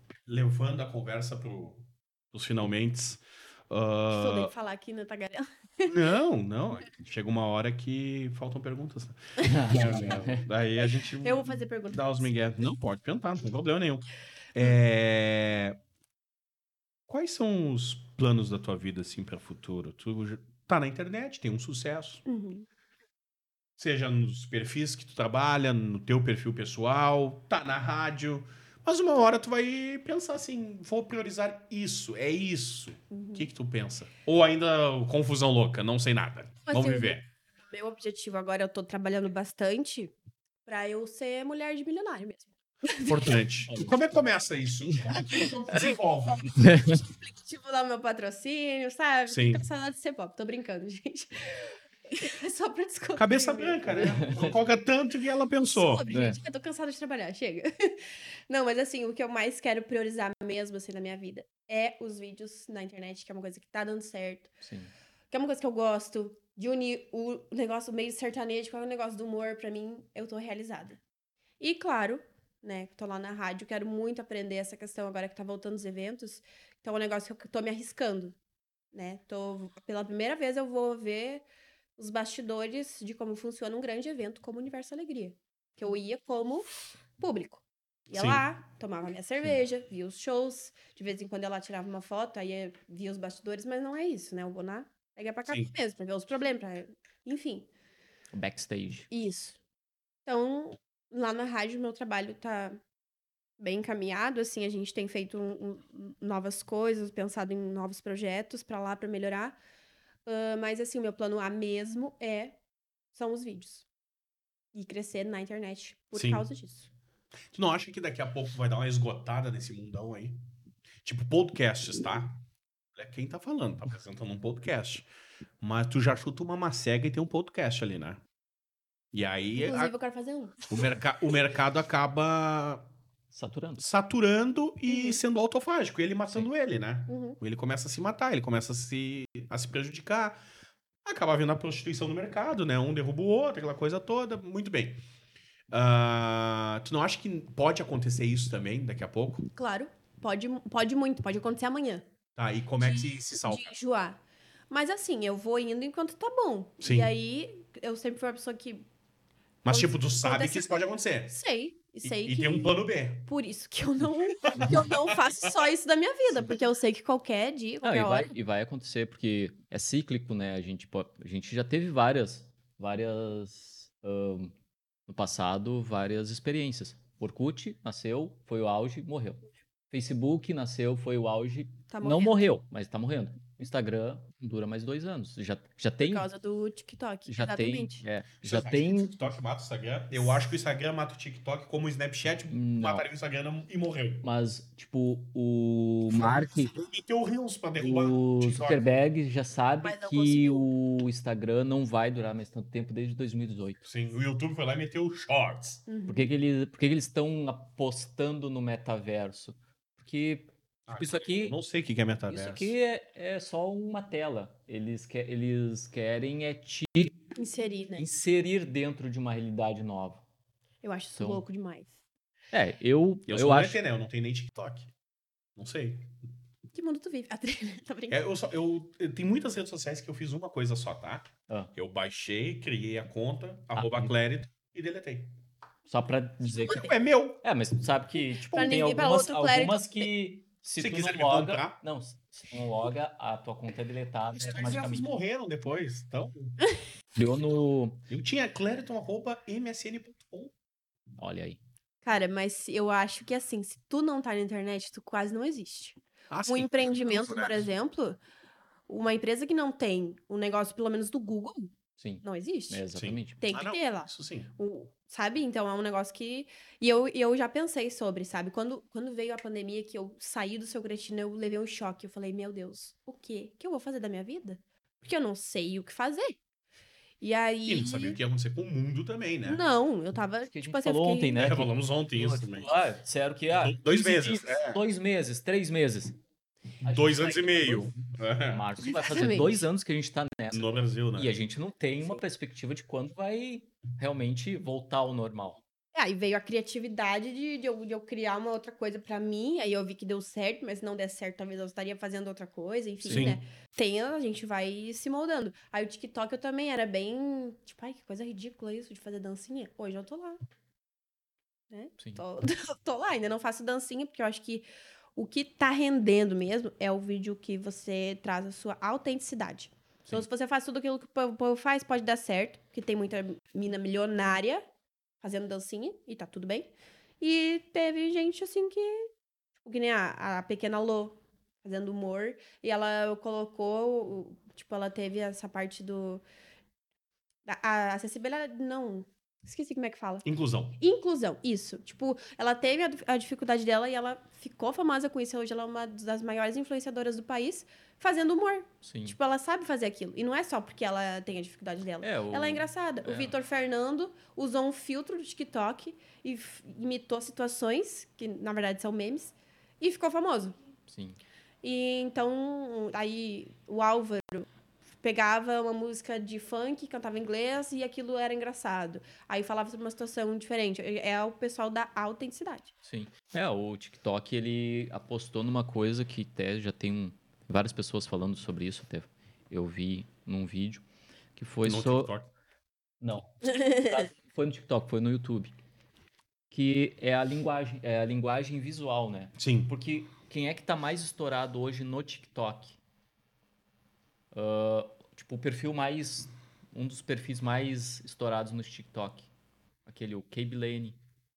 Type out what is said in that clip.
levando a conversa pro, pros finalmente. ah, Sou Ah. de falar aqui na Tagarela. não, não. Chega uma hora que faltam perguntas. né? Daí a gente Eu vou fazer pergunta. dá os migué. Não pode perguntar, não tem problema nenhum. Hum. É, Quais são os planos da tua vida assim para o futuro? Tu já- tá na internet, tem um sucesso. Uhum. Seja nos perfis que tu trabalha, no teu perfil pessoal, tá na rádio. Mas uma hora tu vai pensar assim, vou priorizar isso, é isso. Uhum. O que que tu pensa? Ou ainda confusão louca, não sei nada. Mas Vamos eu- viver. Então, assim, Meu objetivo agora, eu tô trabalhando bastante pra eu ser mulher de milionário mesmo. Importante. Como é que começa isso? Desenvolve. tipo, lá o meu patrocínio, sabe? Sim. Tô com saudade de ser pop, tô brincando, gente. É só pra descobrir. Cabeça branca, né? Não Coca tanto que ela pensou. Sobre, É. gente, eu tô cansada de trabalhar, chega. Não, mas assim, o que eu mais quero priorizar mesmo, assim, na minha vida é os vídeos na internet, que é uma coisa que tá dando certo, Sim. que é uma coisa que eu gosto, de unir o negócio meio sertanejo com o negócio do humor, pra mim, eu tô realizada. E claro, né, que tô lá na rádio, quero muito aprender essa questão agora que tá voltando os eventos, então é um negócio que eu tô me arriscando, né? Tô, pela primeira vez eu vou ver os bastidores de como funciona um grande evento como o Universo Alegria, que eu ia como público. Ia Hum. Sim. lá, tomava minha cerveja, via os shows. De vez em quando ela tirava uma foto, aí eh, via os bastidores, mas não é isso, né? O Bonar pega pra cá Sim. mesmo, pra ver os problemas, pra... enfim. Backstage. Isso. Então, lá na rádio, meu trabalho tá bem encaminhado, assim, a gente tem feito um- um- novas coisas, pensado em novos projetos pra lá, pra melhorar. Ah, mas, assim, o meu plano A mesmo é, são os vídeos. E crescer na internet por Sim. causa disso. Tu não acha que daqui a pouco vai dar uma esgotada nesse mundão aí? Tipo, podcasts, tá? É quem tá falando, tá apresentando um podcast. Mas tu já chuta uma macega e tem um podcast ali, né? E aí a- Inclusive, eu quero fazer um. o, merca- o mercado acaba Saturando. saturando e Uhum. sendo autofágico, e ele matando ele, né? Uhum. Ele começa a se matar, ele começa a se, a se prejudicar. Acaba havendo a prostituição no mercado, né? Um derruba o outro, aquela coisa toda. Muito bem. Ah, tu não acha que pode acontecer isso também daqui a pouco? Claro, pode, pode muito, pode acontecer amanhã. Tá, e como é que se, se salva? de enjoar. Mas assim, eu vou indo enquanto tá bom. Sim. E aí, eu sempre fui uma pessoa que Mas, tipo, tu sabe Acontece- que isso pode acontecer. sei, É. e E- sei e que tem um plano B. por isso que eu não que eu não faço só isso da minha vida, porque eu sei que qualquer dia, Não, qualquer e, hora, vai, e vai acontecer, porque é cíclico, né? A gente, po- a gente já teve várias, várias, ahn, no passado, várias experiências. Orkut nasceu, foi o auge, morreu. Facebook nasceu, foi o auge, tá não morrendo morreu, mas tá morrendo. Instagram dura mais dois anos. Já, já tem, por causa do TikTok, já tem, exatamente. é, já Vocês acham que O tem, TikTok mata o Instagram. Eu acho que o Instagram mata o TikTok como o Snapchat não, mataria o Instagram e morreu. um mas tipo o Mark, Meteu o Reels pra derrubar o TikTok. Zuckerberg já sabe Mas não que o Instagram não vai durar mais tanto tempo desde 2018. Sim, o YouTube foi lá e meteu o Shorts. Uhum. Por que, que eles, por que que eles estão apostando no metaverso? Porque Ah, tipo, isso aqui, Não sei o que que é metaverso. isso aqui é, é só uma tela. Eles, que, eles querem é te Inserir, né? inserir dentro de uma realidade nova. Eu acho isso Então- louco demais. É, eu, Eu, eu, sou acho... acho. PT, né? Eu não tenho nem TikTok. Não sei. Que mundo tu vive? A trilha, tá brincando. É, eu, só, eu, eu- Tem muitas redes sociais que eu fiz uma coisa só, tá? Ah. Eu baixei, criei a conta, Ah, arroba sim. Clérito e deletei. Só pra dizer que. É meu! É, mas tu sabe que tipo, Pra tem ninguém- pra algumas, outro clérigo- algumas que. Se, Se tu quiser não me loga. comprar. Não, se se tu não loga, a tua conta é deletada Os caras já automaticamente. morreram depois. Então, Criou no. eu tinha Clériton arroba Um msn.com. Olha aí. Cara, mas eu acho que assim, se tu não tá na internet, tu quase não existe. Ah, Assim, um empreendimento, Nossa, né? por exemplo, uma empresa que não tem um negócio, pelo menos do Google, Sim. não existe. é, exatamente. Tem Ah, que não. ter lá. Isso sim. O- sabe? Então é um negócio que. E eu, e eu já pensei sobre, sabe? Quando, quando veio a pandemia, que eu saí do seu cretino, eu levei um choque. Eu falei, meu Deus, o quê? O que eu vou fazer da minha vida? Porque eu não sei o que fazer. E aí. E não sabia o que ia acontecer com o mundo também, né? Não, eu tava. Isso que a gente Tipo assim, eu falou fiquei- ontem, né? que- Falamos ontem É, isso Tipo, também. Ah, disseram que ah, Do- dois 15 meses, né? dias, Dois meses, três meses. A gente Dois tá anos aqui e meio. dois- Março vai fazer Exatamente. dois anos que a gente tá nessa. é. No Brasil, né? E a gente não tem uma perspectiva de quando vai realmente voltar ao normal. É, Aí veio a criatividade de, de eu, de eu criar uma outra coisa pra mim. Aí eu vi que deu certo, mas se não der certo, talvez eu estaria fazendo outra coisa, enfim, Sim. né? Tem, a gente vai se moldando. Aí o TikTok eu também era bem. Tipo, ai, que coisa ridícula isso de fazer dancinha. Hoje eu tô lá. Né? Sim. Tô, tô lá, ainda não faço dancinha, porque eu acho que o que tá rendendo mesmo é o vídeo que você traz a sua autenticidade. Então, Sim. se você faz tudo aquilo que o povo- o povo faz, pode dar certo, porque tem muita mina milionária fazendo dancinha e tá tudo bem. E teve gente assim que. Tipo, que nem a, a pequena Lô fazendo humor. E ela colocou. o- Tipo, ela teve essa parte do. Da, a acessibilidade. Não. Esqueci como é que fala. Inclusão. Inclusão, isso. Tipo, ela teve a, a dificuldade dela e ela ficou famosa com isso. Hoje ela é uma das maiores influenciadoras do país fazendo humor. Sim. Tipo, ela sabe fazer aquilo. E não é só porque ela tem a dificuldade dela. É, o- Ela é engraçada. é. O Vitor Fernando usou um filtro do TikTok e f- imitou situações, que na verdade são memes, e ficou famoso. Sim. E então, aí o Álvaro pegava uma música de funk, cantava em inglês e aquilo era engraçado. Aí falava sobre uma situação diferente. É o pessoal da autenticidade. Sim. É, o TikTok ele apostou numa coisa que até já tem um- várias pessoas falando sobre isso até. Eu vi num vídeo que foi no so- TikTok. Tá, Não. Foi no TikTok, foi no YouTube. que é a linguagem, é a linguagem visual, né? Sim. Porque quem é que tá mais estourado hoje no TikTok? Ah, tipo, o perfil mais. Um dos perfis mais estourados no TikTok. Aquele, o Cabe Lane.